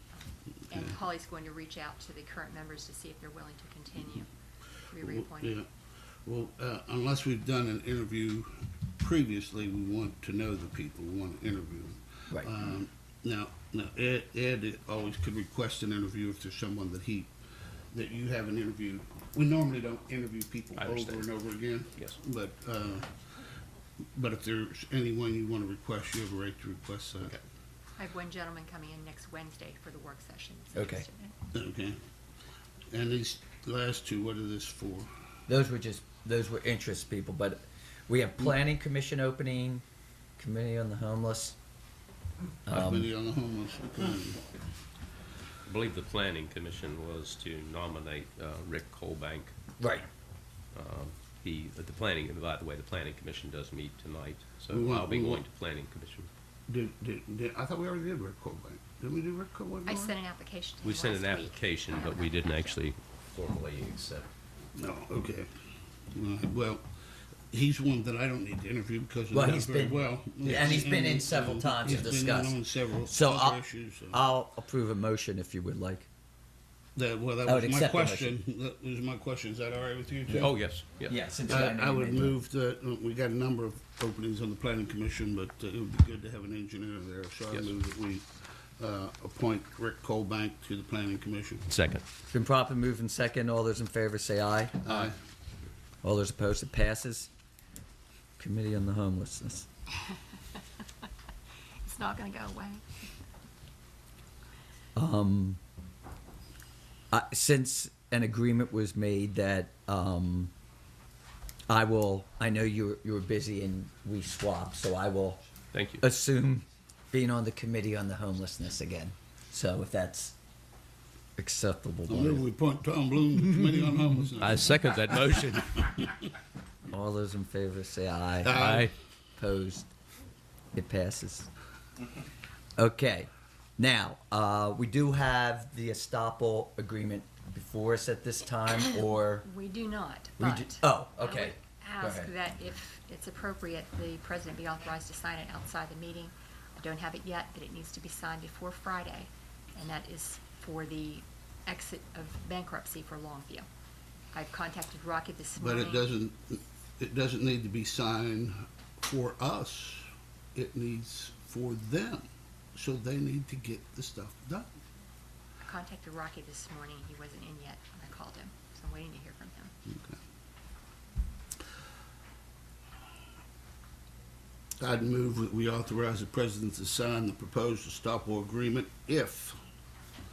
Mm-hmm. Okay. Holly's going to reach out to the current members to see if they're willing to continue, to be Well, reappointed. Yeah, well, uh, unless we've done an interview previously, we want to know the people, we want to interview them. right. Um, now, now Ed, Ed always could request an interview if there's someone that he, that you haven't interviewed. We normally don't interview people I over understand. and over again. Yes. But, uh, but if there's anyone you want to request, you have a right to request that. I have one gentleman coming in next Wednesday for the work session. that's Okay. interested in it. Okay. And these last two, what are this for? Those were just, those were interest people, but we have planning commission opening, committee on the homeless. Um, Committee on the homeless. Okay. I believe the planning commission was to nominate uh, Rick Colbank. right, Um, He, the planning, and by the way, the planning commission does meet tonight, so We want- I'll be we going want- to planning commission. Did, did, did, I thought we already did Rick Colbank. Didn't we do Rick I Colbank? already? sent an application to him We last sent an week. application, I but don't we know. didn't actually formally accept. No, okay. All right, Well, he's one that I don't need to interview because we Well, know he's very been- well. yeah, and he's been in several times to He's been discuss. in on several so other I'll, issues. uh, so- I'll approve a motion if you would like. That, well, that I would was my accept the question. That was my question. Is that all right with you too? Oh, yes, yes. since Uh, I, I would move that, uh, we got a number of openings on the planning commission, but uh, it would be good to have an engineer there. So I Yes. move that we, uh, appoint Rick Colbank to the planning commission. Second. It's been properly moved and second. All those in favor say aye. Aye. All those opposed, it passes. Committee on the homelessness. It's not gonna go away. Um, I, since an agreement was made that um, I will, I know you were, you were busy and we swapped, so I will Thank you. assume being on the committee on the homelessness again. So if that's acceptable, I by move you. we appoint Tom Bloom to the committee on homelessness. I second that motion. all those in favor say aye. Aye. Opposed? It passes. Okay, now, uh, we do have the Estopel agreement before us at this time, or? We do not, We but. do- oh, I would okay. Go Ask ahead. that if it's appropriate, the president be authorized to sign it outside the meeting. I don't have it yet, but it needs to be signed before Friday, and that is for the exit of bankruptcy for Longview. I've contacted Rocky this But morning. it doesn't, it doesn't need to be signed for us. It needs for them. So they need to get the stuff done. I contacted Rocky this morning, he wasn't in yet, when I called him, so I'm waiting to hear from him. I'd move that we authorize the president to sign the proposed Estoppel agreement if